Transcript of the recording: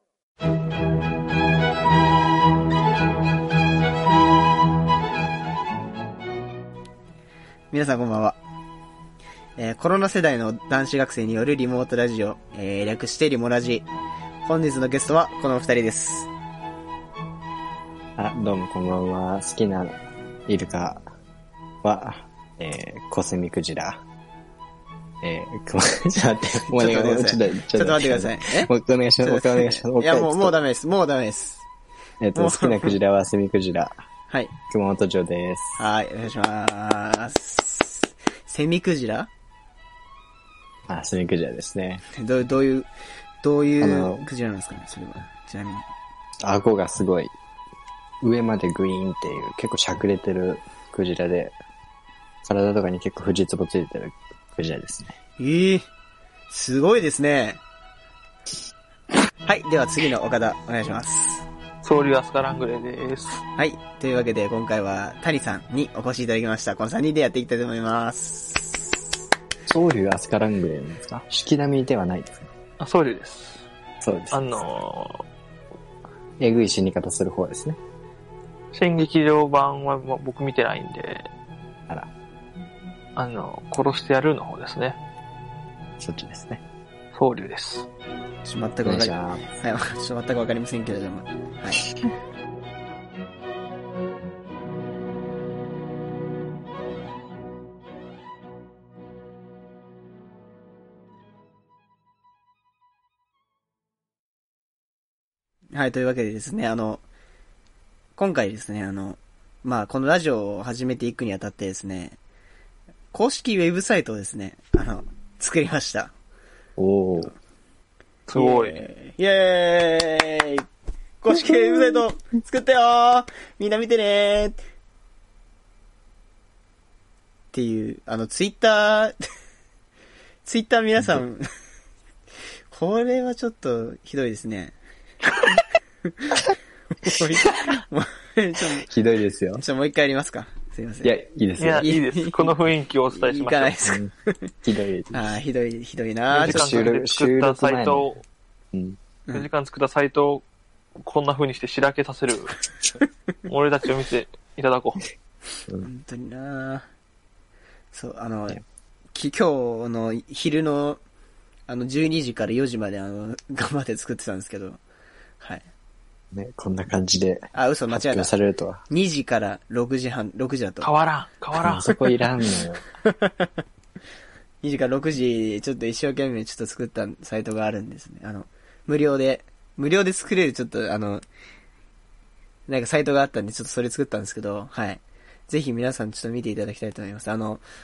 オ。皆さんこんばんは。えーコロナ世代の男子学生によるリモートラジオ、えー略してリモラジ。本日のゲストはこのお二人です。あ、どうもこんばんは。好きなイルカは、えー、コスミクジラ。えー、くま、 ちょっと待って、もうお願いちょっと待ってくださいちょっと待ってください。えもう一回お願いします。もう一回お願いします。もうい一回や、もう、もうダメです。もうダメです。えっと、も好うきなクジラはスミクジラ。はい。熊本城で す。はい、お願いします。セミクジラあ、スミクジラですね。どうどういう、どういあのうクジラなんですかね、それは。ちなみに。顎がすごい、上までグイーンっていう、結構しゃくれてるクジラで、体とかに結構フジツボついてるクジラですね。ええすごいですね。はい、では次の岡田、お願いします。ソウルアスカラングレーです。はい、というわけで今回は谷さんにお越しいただきました。この3人でやっていきたいと思います。ソウルアスカラングレーなんですか式並みではないですね。あ、ソウルです。そうです。あのえぐい死に方する方ですね。ー、新劇場版はもう僕見てないんで、あら、あのー、殺してやるの方ですね。そっちですね。ソウルです。ちょっとお全く願わいかしり、はい、ま ちょっと全くわかりませんけれども。はい。 はい、というわけでですね、あの、今回ですね、あの、まあ、このラジオを始めていくにあたってですね、公式ウェブサイトをですね、あの、作りました。す。おー。すごい。イエーイ公式ウェブサイト作ったよーみんな見てねーっていう、あの、ツイッター、 ツイッター皆さん、これはちょっとひどいです ね。 もうちょひどいですよっと、。ちょっともう一回やりますか。すいません。いや、いいでいすよや、。いいです。この雰囲気をお伝えしいまかないでしすか。ひどいです。ああ、ひどい、ひどいなょーう。ち時ょっ間かけて作ったサイトを、うん。うん4時間作ったサイトを、こんな風にしてしらけさせる。俺たちを見ていただこう。本当になそう、あのね、き今日の昼の、あの、12時から4時まで、あの、 頑張って作ってたんですけど、はい。ね、こんな感じで、あ、嘘、間違発えた表。されるとは。 2時から6時半、6時だと。変わらん。変わらあん。そこいらんのよ。 2時から6時、ちょっと一生懸命ちょっと作ったサイトがあるんですね。あの、無料で、無料で作れるちょっと、あの、なんかサイトがあったんで、ちょっとそれ作ったんですけど、はい。ぜひ皆さんちょっと見ていただきたいと思います。あの、